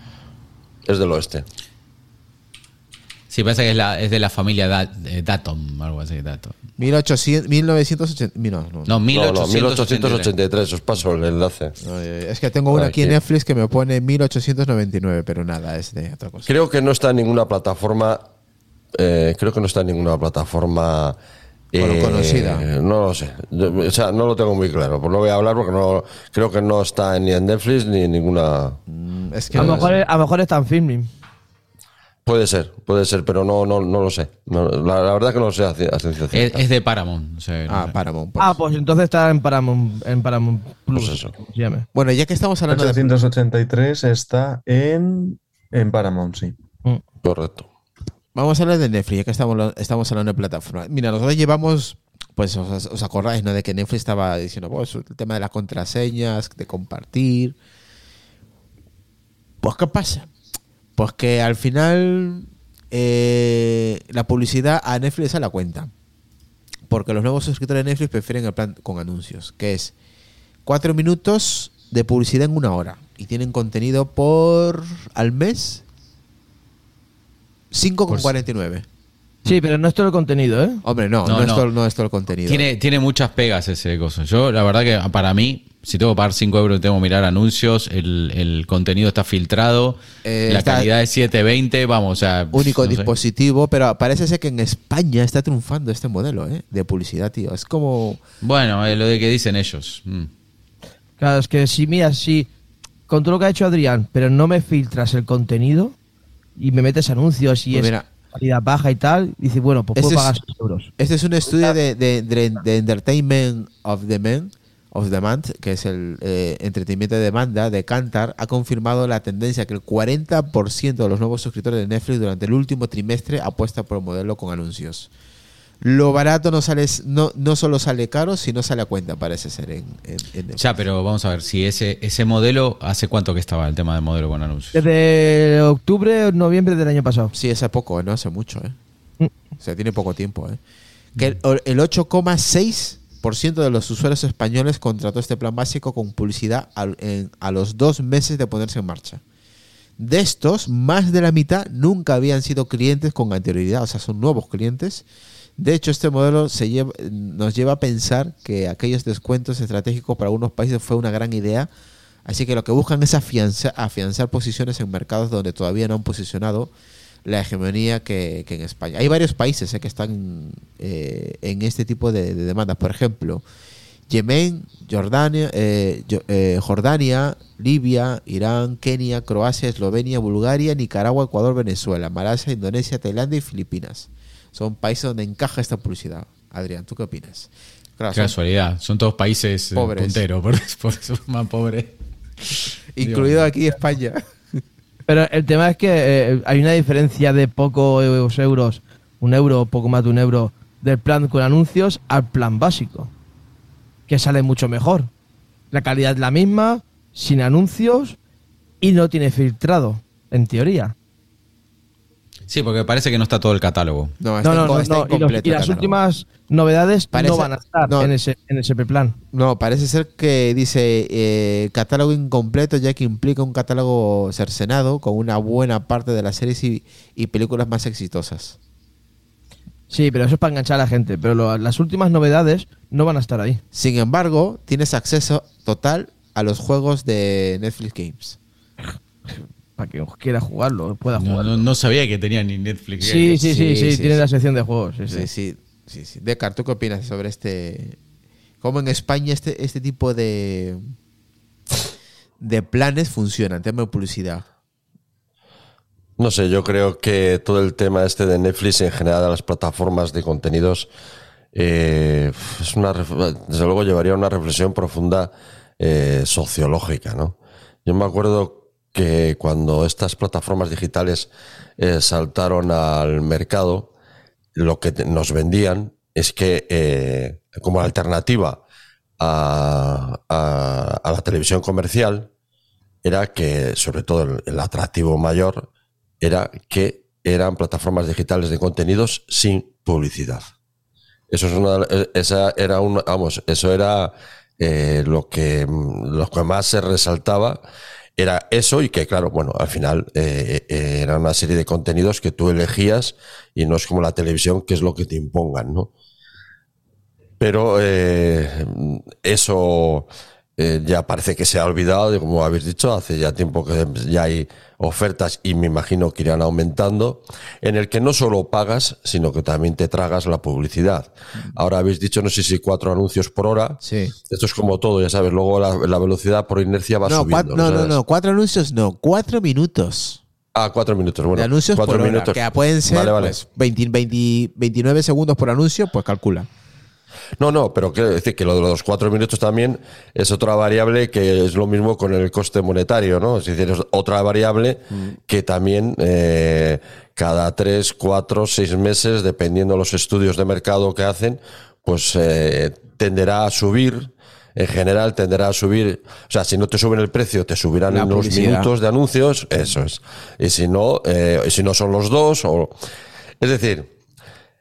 Es del oeste. Sí, parece que es, la, es de la familia Da- eh, Datom, algo así, Datom. 1800, 1980. No, no, No, No, no, 1883. 1883. Os paso el enlace. no, Es que tengo una aquí en. Netflix que me pone 1899, pero nada, es de otra cosa. Creo que no está en ninguna plataforma. Eh, creo que no está en ninguna plataforma. Bueno, eh, conocida. No lo sé. Yo- O sea, no lo tengo muy claro. Pues no voy a hablar porque no creo que no está ni en Netflix ni en ninguna. Mm, Es que A lo, no- mejor, a lo mejor está en filming. Puede ser, puede ser, pero no, no, no lo sé. No, la, la verdad que no lo sé a, ciencia Es, cierta. es de Paramount. o sea, no Ah, sé. Paramount. pues. Ah, pues entonces está en Paramount, en Paramount Plus. Pues eso. Bueno, ya que estamos hablando de 883 está en, en Paramount, sí. Correcto. Vamos a hablar de Netflix, ya que estamos, estamos hablando de plataforma. Mira, nosotros llevamos, pues os, os acordáis, ¿no? De que Netflix estaba diciendo, pues, el tema de las contraseñas, de compartir. Pues, ¿qué pasa? Pues que al final eh, la publicidad a Netflix a la cuenta. Porque los nuevos suscriptores de Netflix prefieren el plan con anuncios, que es cuatro minutos de publicidad en una hora. Y tienen contenido por al mes 5,49. Sí, pero no es todo el contenido, ¿eh? Hombre, no, no, No, es no. todo, no es todo el contenido. Tiene, tiene muchas pegas ese coso. Yo, la verdad que para mí, si tengo que pagar 5 euros y tengo que mirar anuncios, el, el contenido está filtrado, Eh, la está- calidad es 720, vamos, o sea... Único no sé. dispositivo, pero parece ser que en España está triunfando este modelo ¿eh? de publicidad, tío. Es como... Bueno, es lo de que dicen ellos. Mm. Claro, es que si miras, si con todo lo que ha hecho Adrián, pero no me filtras el contenido y me metes anuncios y Pues es mira. calidad baja y tal, dice, bueno, pues puedo Este es- pagar 6 euros. Este es un estudio de, de- de- de Entertainment of the Man, of Demand, que es el eh, entretenimiento de demanda de Kantar, ha confirmado la tendencia que el 40% de los nuevos suscriptores de Netflix durante el último trimestre apuesta por el modelo con anuncios. Lo barato no sale, no, no solo sale caro, sino sale a cuenta, parece ser en, en-. Ya, pero vamos a ver, si ese, ese modelo, ¿hace cuánto que estaba el tema del modelo con anuncios? Desde octubre o noviembre del año pasado. Sí, hace poco, ¿eh? no hace mucho. ¿eh? Mm. O sea, tiene poco tiempo. ¿eh? Que el, el 8,6% de los usuarios españoles contrató este plan básico con publicidad en- a los dos meses de ponerse en marcha. De estos, más de la mitad nunca habían sido clientes con anterioridad, o sea, son nuevos clientes. De hecho, este modelo se lleva- nos lleva a pensar que aquellos descuentos estratégicos para algunos países fue una gran idea. Así que lo que buscan es afianzar, posiciones en mercados donde todavía no han posicionado la hegemonía que, en España. Hay varios países eh, que están eh, en este tipo de, de demandas. Por ejemplo, Yemen, Jordania, eh, eh, Jordania, Libia, Irán, Kenia, Croacia, Eslovenia, Bulgaria, Nicaragua, Ecuador, Venezuela, Malasia, Indonesia, Tailandia y Filipinas. Son países donde encaja esta publicidad. Adrián, ¿tú qué opinas? Claro, Qué son- casualidad, son todos países eh, Pobres. punteros, por, por eso más pobres. incluido aquí España. Pero el tema es que eh, hay una diferencia de pocos euros, un euro o poco más de un euro, del plan con anuncios al plan básico, que sale mucho mejor. La calidad es la misma, sin anuncios y no tiene filtrado, en teoría. Sí, porque parece que no está todo el catálogo. No, está No, no, está no, y, los- las últimas novedades Parece- no van a estar no. en ese en ese plan. No, parece ser que dice eh, catálogo incompleto ya que implica un catálogo cercenado con una buena parte de las series y, y películas más exitosas. Sí, pero eso es para enganchar a la gente. Pero lo- las últimas novedades no van a estar ahí. Sin embargo, tienes acceso total a los juegos de Netflix Games. Para que quiera jugarlo, pueda No, jugarlo. no- no sabía que tenía ni Netflix. Sí, sí, sí, Sí, sí, sí, tiene sí. la sección de juegos. sí, sí. Sí, sí. Descartes, ¿tú qué opinas sobre este? ¿Cómo en España este, este tipo de, de planes funcionan? Tema de publicidad. No sé, yo creo que todo el tema este de Netflix en general de las plataformas de contenidos eh, es una desde luego llevaría a una reflexión profunda eh, sociológica, ¿no? Yo me acuerdo que cuando estas plataformas digitales eh, saltaron al mercado, lo que nos vendían es que eh, como alternativa a, a- la televisión comercial era que, sobre todo el, atractivo mayor, era que eran plataformas digitales de contenidos sin publicidad. Eso es una, eh, esa era un, vamos, eso era lo que lo que más se resaltaba era eso y que claro, bueno, al final eh, eh, era una serie de contenidos que tú elegías y no es como la televisión que es lo que te impongan, ¿no? Pero eh, eso eh, ya parece que se ha olvidado, y como habéis dicho, hace ya tiempo que ya hay ofertas y me imagino que irán aumentando, en el que no solo pagas, sino que también te tragas la publicidad. Ahora habéis dicho, no sé si cuatro anuncios por hora. Sí. Esto es como todo, ya sabes, luego la, la velocidad por inercia va No, subiendo. no, no, no, cuatro anuncios no, cuatro minutos Ah, cuatro minutos, bueno. de anuncios cuatro por hora, minutos. que pueden ser Vale, vale. pues, 20 20 29 segundos por anuncio, pues calcula. No, no, pero quiero decir que lo de los cuatro minutos también es otra variable que es lo mismo con el coste monetario, ¿no? Es decir, es otra variable que también eh, cada tres, cuatro, seis meses, dependiendo de los estudios de mercado que hacen, pues eh, tenderá a subir. En general tenderá a subir, o sea, si no te suben el precio, te subirán en los minutos de anuncios, eso es. Y si no, eh, si no son los dos, o es decir,